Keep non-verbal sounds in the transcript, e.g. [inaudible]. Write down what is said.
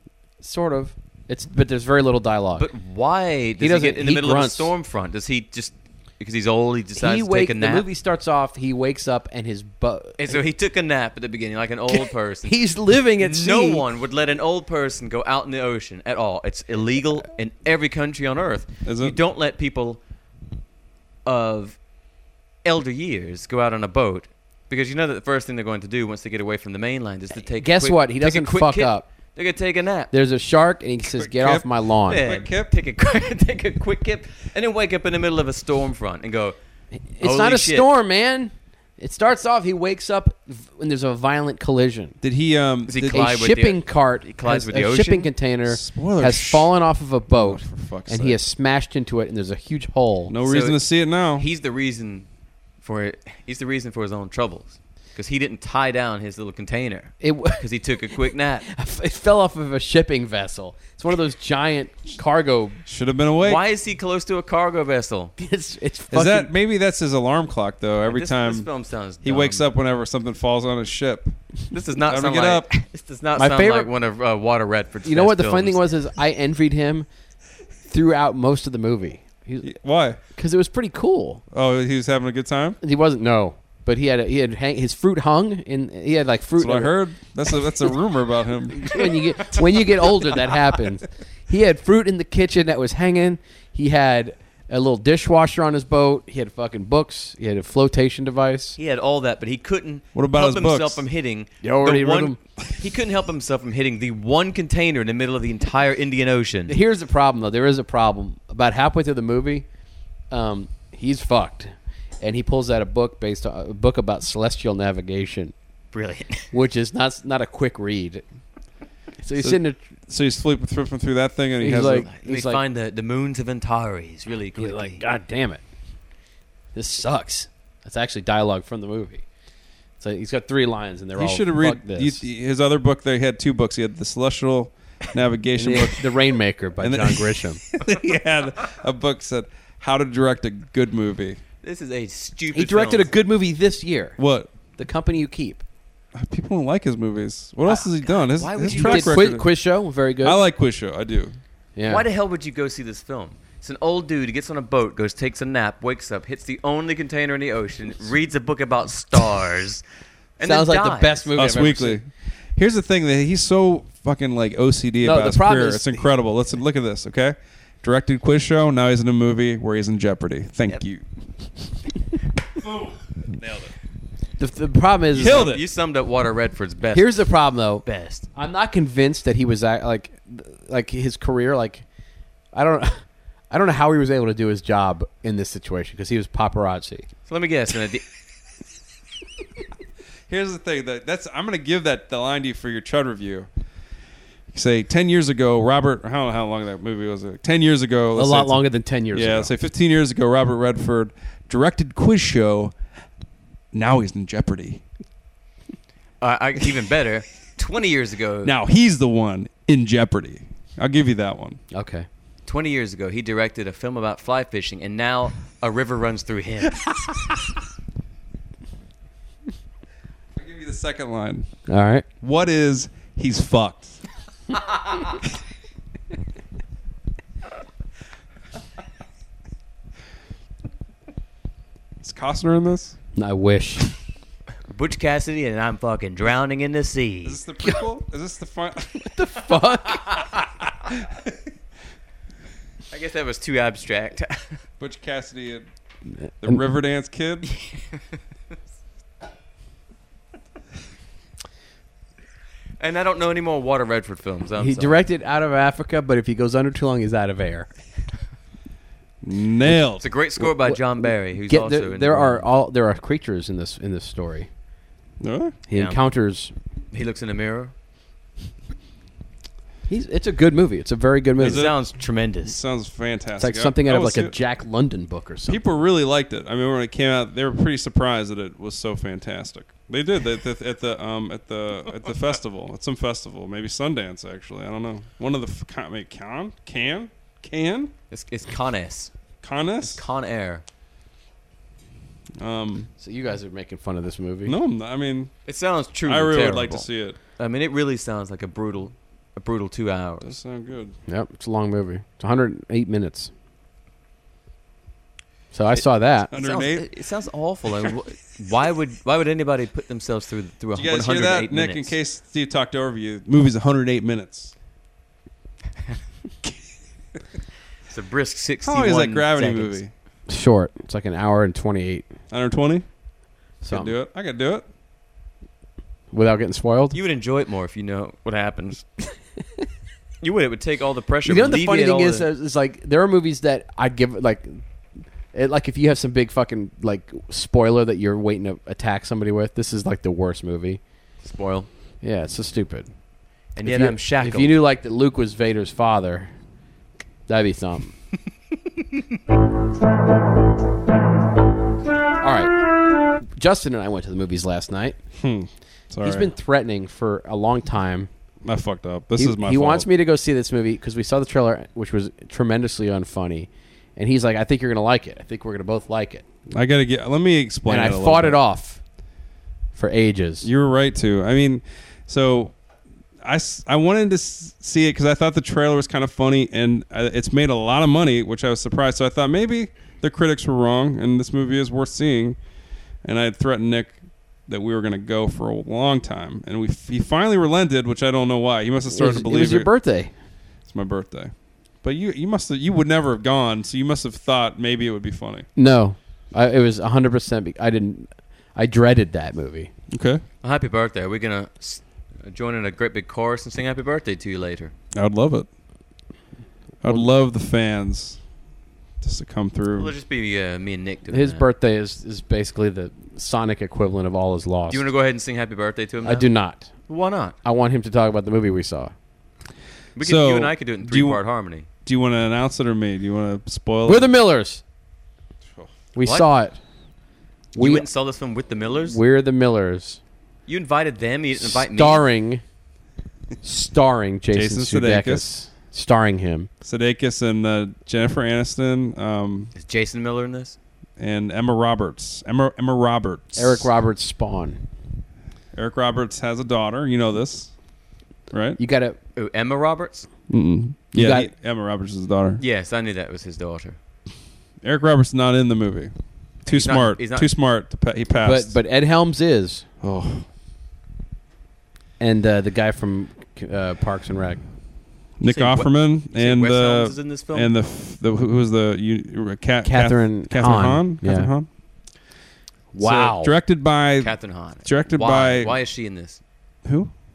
Sort of. It's but there's very little dialogue. But why does he, doesn't- get in the he middle grunts. of a storm front? Does he just because he's old, he decides he to wake, take a The nap? movie starts off. He wakes up and his boat. And so [laughs] he took a nap at the beginning, like an old person. He's living at no sea. one would let an old person go out in the ocean at all. It's illegal in every country on earth. Is you it? don't let people of elder years go out on a boat because you know that the first thing they're going to do once they get away from the mainland is to take. Guess a quick, what? He take a doesn't quick fuck kip. up. They're gonna take a nap. There's a shark and he says, "Get kip. off my lawn." yeah, Quick kip. [laughs] Take a quick, take a quick kip, and then wake up in the middle of a storm front and go. It's "Holy not a shit." storm, man. It starts off. He wakes up v- when there's a violent collision. Did he? Um, Does he did- collide a with the- shipping cart, it collides has- with a the ocean? shipping container Spoiler, has shh. fallen off of a boat, Oh, for fuck's and he sake. has smashed into it, and there's a huge hole. no So reason it- to see it now. He's the reason for it. He's the reason for his own troubles because he didn't tie down his little container It [laughs] w- because he took a quick nap. [laughs] it fell off of a shipping vessel. It's one of those giant cargo. [laughs] Should have been awake. Why is he close to a cargo vessel? It's, it's fucking, Is that maybe that's his alarm clock though? Every This- time this film sounds, he dumb. wakes up, whenever something falls on his ship. This does not Time to sound get like. up. [laughs] This does not My sound favorite- like one of uh, Water Redford's. you know best what the funny films. thing was is I envied him throughout most of the movie Why? because it was pretty cool. Oh, he was having a good time. He wasn't no, but he had a, he had hang, his fruit hung in. He had like fruit. That's what I heard. That's a that's a rumor about [laughs] him. [laughs] when you get when you get older, that happens. He had fruit in the kitchen that was hanging. He had a little dishwasher on his boat. He had fucking books. He had a flotation device. He had all that, but he couldn't What about help his himself books? from hitting You already the read one. them? [laughs] He couldn't help himself from hitting the one container in the middle of the entire Indian Ocean. Here's the problem, though. There is a problem. About halfway through the movie, um, he's fucked, and he pulls out a book based on a book about celestial navigation, Brilliant. which is not not a quick read. So he's sitting there. So he's flipping, flipping through that thing, and he He's has like- a, They He's like- find the, the moons of Antares really He's quickly. like, God damn it, this sucks. That's actually dialogue from the movie. So he's got three lines, and they're he all. should have "Fuck read this. you- his other book. There he had two books. He had the Celestial [laughs] Navigation book. the, the Rainmaker by And then- John [laughs] Grisham. he had a book said how to direct a good movie. This is a stupid. he directed a film. good movie this year, What The Company You Keep. people don't like his movies. What Uh, else has he done? His, why would his you track Did record. quiz, quiz show, very good. I like Quiz Show. I do. Yeah. Why the hell would you go see this film? It's an old dude who gets on a boat, goes takes a nap, wakes up, hits the only container in the [laughs] ocean, reads a book about stars, and Sounds then like the dies. best movie. Us I've ever Weekly. seen. [laughs] Here's the thing that he's so fucking like OCD No, about the his problem career. is- it's incredible. Let's look at this, okay? Directed quiz show. Now he's in a movie where he's in jeopardy. Thank Yep. you. The, the problem is, Killed it. You summed up Walter Redford's best. here's the problem though. [laughs] best. I'm not convinced that he was act- like, like his career. Like, I don't, [laughs] I don't know how he was able to do his job in this situation because he was paparazzi. So let me guess. And Here's the thing that that's I'm gonna give that the line to you for your Chud review. Say ten years ago, Robert. I don't know how long that movie was. uh, Ten years ago, A let's say lot it's- longer than ten years. Yeah, ago. let's say fifteen years ago, Robert Redford directed quiz show. Now he's in jeopardy. uh, I, even better, 20 years ago. Now he's the one in jeopardy. I'll give you [laughs] that one. okay. 20 years ago, he directed a film about fly fishing, and now a river runs through him. I'll give you the second line. All right. What is he's fucked? [laughs] is Costner in this? [laughs] I [laughs] wish. Butch Cassidy and I'm fucking drowning in the sea. [laughs] Is this the prequel? is this the fun? [laughs] Fuck. I guess that was too abstract. [laughs] Butch Cassidy and the Riverdance Kid? and I don't know any more Walter Redford films. I'm he sorry. directed Out of Africa, but if he goes under too long, he's out of air. Nailed. It's a great score by What- John Barry, who's Get- also there, in there the are all there are creatures in this in this story. Huh? He Yeah. encounters. He looks in the mirror. He's. It's a good movie. It's a very good It movie. It's sounds tremendous. Sounds like fantastic. something out of will like see a it. Jack London book or something. People really liked it. I mean, when it came out, they were pretty surprised that it was so fantastic. They did at the at the um, at the at the festival at some festival, maybe Sundance actually. I don't know. One of the f- con, wait, con can can It's, it's Con S. Conus. Con Air. Um, So you guys are making fun of this movie. no, I'm not- I mean, It sounds true. I really would like to see it. I mean, it really sounds like a brutal, a brutal two hours. Does sound good. Yep, it's a long movie. It's 108 minutes. So I saw that. [laughs] It sounds, 108? it- it sounds awful. and wh- [laughs] why would why would anybody put themselves through through a Did you guys 108 hear that, minutes? Nick? In case Steve talked over you, the movie's 108 minutes. It's a brisk 61 How long is that Gravity seconds. movie? Short. It's like an hour and 28. 120. I can Something. do it. I can do it. Without getting spoiled. You would enjoy it more if you know what [laughs] happens. you would. It would take all the pressure. You know the funny alleviate thing all is, the- is, is like there are movies that I'd give like, it, like if you have some big fucking like spoiler that you're waiting to attack somebody with, this is like the worst movie. spoil. Yeah, it's so stupid. And If yet you- I'm shackled. If you knew like that Luke was Vader's father, that'd be [laughs] something. All right. Justin and I went to the movies last night. Hmm. Sorry, He's been threatening for a long time. I fucked up. This he is my. he fault. wants me to go see this movie because we saw the trailer, which was tremendously unfunny. And he's like, I think you're going to like it. I think we're going to both like it. I gotta get. Let me explain. and I it a little fought bit. it off for ages. You were right too. I mean, so I, s- I wanted to s- see it because I thought the trailer was kind of funny and uh, it's made a lot of money, which I was surprised. So I thought maybe the critics were wrong and this movie is worth seeing. And I had threatened Nick that we were going to go for a long time, and we f- he finally relented, which I don't know why. He must have It started was, to it believe was your it. birthday. It's my birthday. But you you must have, you would never have gone, so you must have thought maybe it would be funny. No, I, it was 100. percent I didn't. I dreaded that movie. Okay, Well, happy birthday. Are we going to join in a great big chorus and sing happy birthday to you later? I would love it. I would love the fans just to come through. Well, it'll just be uh, me and Nick doing His that. birthday is is basically the sonic equivalent of all is lost. Do you want to go ahead and sing happy birthday to him? I now? do not. Why not? I want him to talk about the movie we saw. We could, So, you and I could do it in do you- three part harmony. Do you want to announce it or me? Do you want to spoil We're it? the Millers. We Oh. What? saw it. We We you went and saw this film with the Millers. we're the Millers. You invited them. You didn't invite me. starring, [laughs] starring Jason, Jason Sudeikis, Sudeikis. starring him. Sudeikis and uh, Jennifer Aniston um, Is Jason Miller in this? and Emma Roberts. Emma Emma Roberts. Eric Roberts Spawn. Eric Roberts has a daughter. You know this, right? You gotta. Oh, Emma Roberts. Mm-mm. You Yeah, got- he- Emma Roberts is a daughter. Yes, I knew that was his daughter. Eric Roberts is not in the movie. Too He's not- smart. he's not- Too smart. To pa- he passed. But but Ed Helms is, oh, and uh, the guy from uh, Parks and Rec. Nick say Wes- Offerman say and uh, Wes the Helms is in this film? and the, f- the who who was the you, uh, Ca- Catherine Cath- Catherine Hahn. Hahn. Yeah. Catherine Hahn? So, Wow. directed by Catherine Hahn. directed Why? by- Why is she in this? who?